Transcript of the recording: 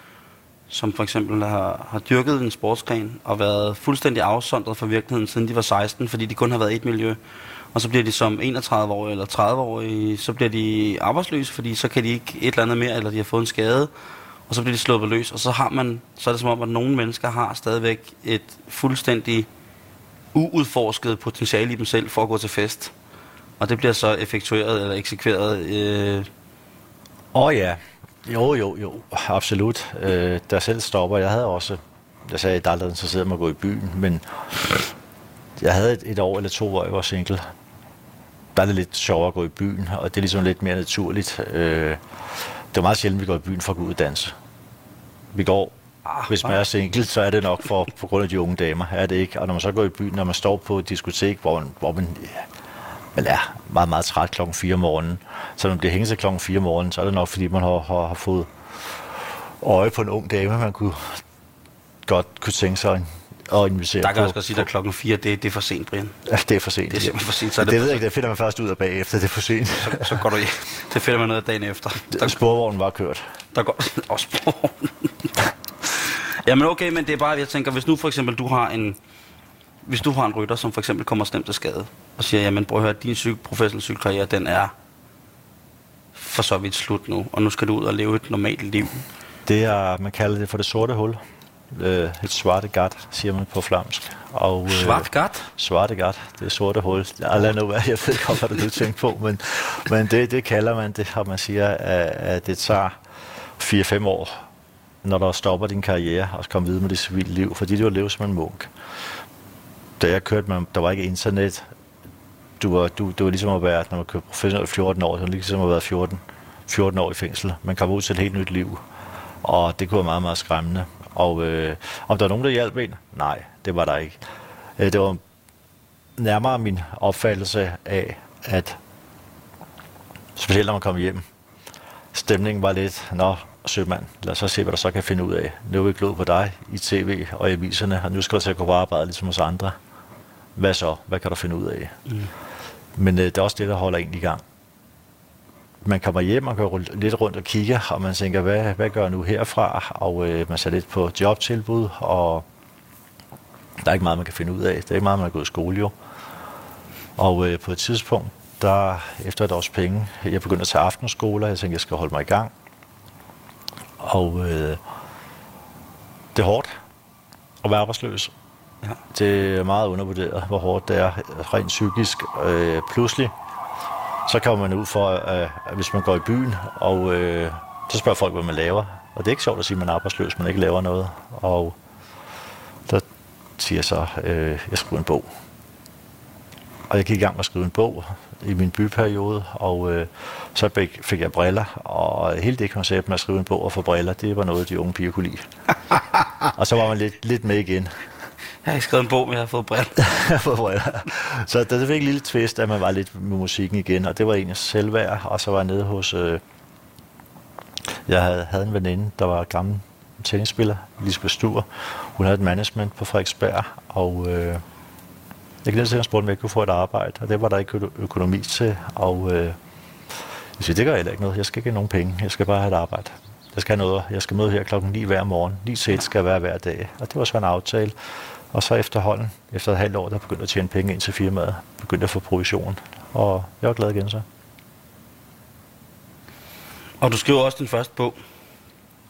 som for eksempel har, har dyrket en sportsgren og været fuldstændig afsondret fra virkeligheden, siden de var 16, fordi de kun har været i et miljø. Og så bliver de som 31-årige eller 30-årige, så bliver de arbejdsløse, fordi så kan de ikke et eller andet mere, eller de har fået en skade, og så bliver de sluppet løs. Og så har man, så er det som om, at nogle mennesker har stadigvæk et fuldstændig uudforsket potentiale i dem selv for at gå til fest. Og det bliver så effektueret eller eksekveret øh, Åh oh, ja, jo jo jo, absolut. Øh, der selv stopper, jeg havde også, jeg sagde, at jeg aldrig interesseret mig at gå i byen, men jeg havde et, et år eller to, hvor jeg var single. Der er det lidt sjovere at gå i byen, og det er ligesom lidt mere naturligt. Øh, det er meget sjældent, vi går i byen for at gå ud og danse. Vi går, Ah, hvis man er single, så er det nok for, på grund af de unge damer, er det ikke? Og når man så går i byen, når man står på et diskotek, hvor, man- hvor man man er meget, meget træt klokken 4 om morgenen. Så når man bliver hængt til klokken 4 om morgenen, så er det nok, fordi man har, har, har fået øje på en ung dame, man kunne godt kunne tænke sig at invitere Der kan på. jeg også godt sige, at klokken 4, det, det er for sent, Brian. Ja, det er for sent. Det er simpelthen for sent, så er det, det ved for jeg ikke, det finder man først ud af bagefter, det er for sent. Så, så går du hjem. Det finder man ud af dagen efter. Der, Sporvognen var kørt. der går også på. Jamen okay, men det er bare, jeg tænker, hvis nu for eksempel du har en, hvis du har en rytter, som for eksempel kommer slemt til skade, og siger, jamen prøv at høre, din cykel, professionelle cykelkarriere, den er for så vidt slut nu, og nu skal du ud og leve et normalt liv. Det er, man kalder det for det sorte hul. Øh, et svarte gat, siger man på flamsk. Og, øh, Svart gat. Svarte gat, det er sorte hul. Jeg, lad nu være, jeg ved ikke, hvad du tænker på, men, men det, det kalder man det, og man siger, at, at det tager 4-5 år, når der stopper din karriere, og komme videre med det civile liv, fordi du har levet som en munk. Da jeg kørte med, der var ikke internet, du var, du, det var ligesom at være, når man kører professionelt 14 år, så var ligesom at være 14, 14 år i fængsel. Man kom ud til et helt nyt liv, og det kunne være meget, meget skræmmende. Og øh, om der var nogen, der hjalp en? Nej, det var der ikke. Øh, det var nærmere min opfattelse af, at specielt når man kom hjem, stemningen var lidt, nå, sømand, lad os så se, hvad der så kan finde ud af. Nu er vi glod på dig i tv og i aviserne, og nu skal du til at gå på arbejde ligesom hos andre. Hvad så? Hvad kan du finde ud af? Mm. Men øh, det er også det, der holder en i gang. Man kommer hjem og går lidt rundt og kigger, og man tænker, hvad, hvad gør jeg nu herfra? Og øh, man ser lidt på jobtilbud, og der er ikke meget, man kan finde ud af. Det er ikke meget, man har gået i skole jo. Og øh, på et tidspunkt, der efter et års penge, jeg begyndte at tage aftenskoler, jeg tænkte, jeg skal holde mig i gang. Og øh, det er hårdt at være arbejdsløs. Ja. Det er meget undervurderet, hvor hårdt det er rent psykisk. Øh, pludselig, så kommer man ud for, øh, hvis man går i byen, og øh, så spørger folk, hvad man laver. Og det er ikke sjovt at sige, at man er arbejdsløs, man ikke laver noget. Og der siger så, øh, jeg skriver en bog. Og jeg gik i gang med at skrive en bog i min byperiode, og øh, så fik jeg briller, og hele det koncept med at skrive en bog og få briller, det var noget, de unge piger kunne lide. og så var man lidt, lidt med igen. Jeg har ikke skrevet en bog, men jeg har fået briller. fået briller. Så der fik en lille twist, at man var lidt med musikken igen, og det var egentlig selvværd, og så var jeg nede hos... Øh, jeg havde, havde en veninde, der var gammel tennisspiller, Lisbeth Stur. Hun havde et management på Frederiksberg, og øh, jeg glæder til at spurgte, om jeg kunne få et arbejde, og det var der ikke økonomi til. Og øh, jeg siger, det gør heller ikke noget. Jeg skal ikke have nogen penge. Jeg skal bare have et arbejde. Jeg skal have noget. Jeg skal møde her klokken 9 hver morgen. 9 til 1 skal være hver dag. Og det var så en aftale. Og så efterhånden, efter et halvt år, der begyndte at tjene penge ind til firmaet. Begyndte at få provision. Og jeg var glad igen så. Og du skriver også din første bog.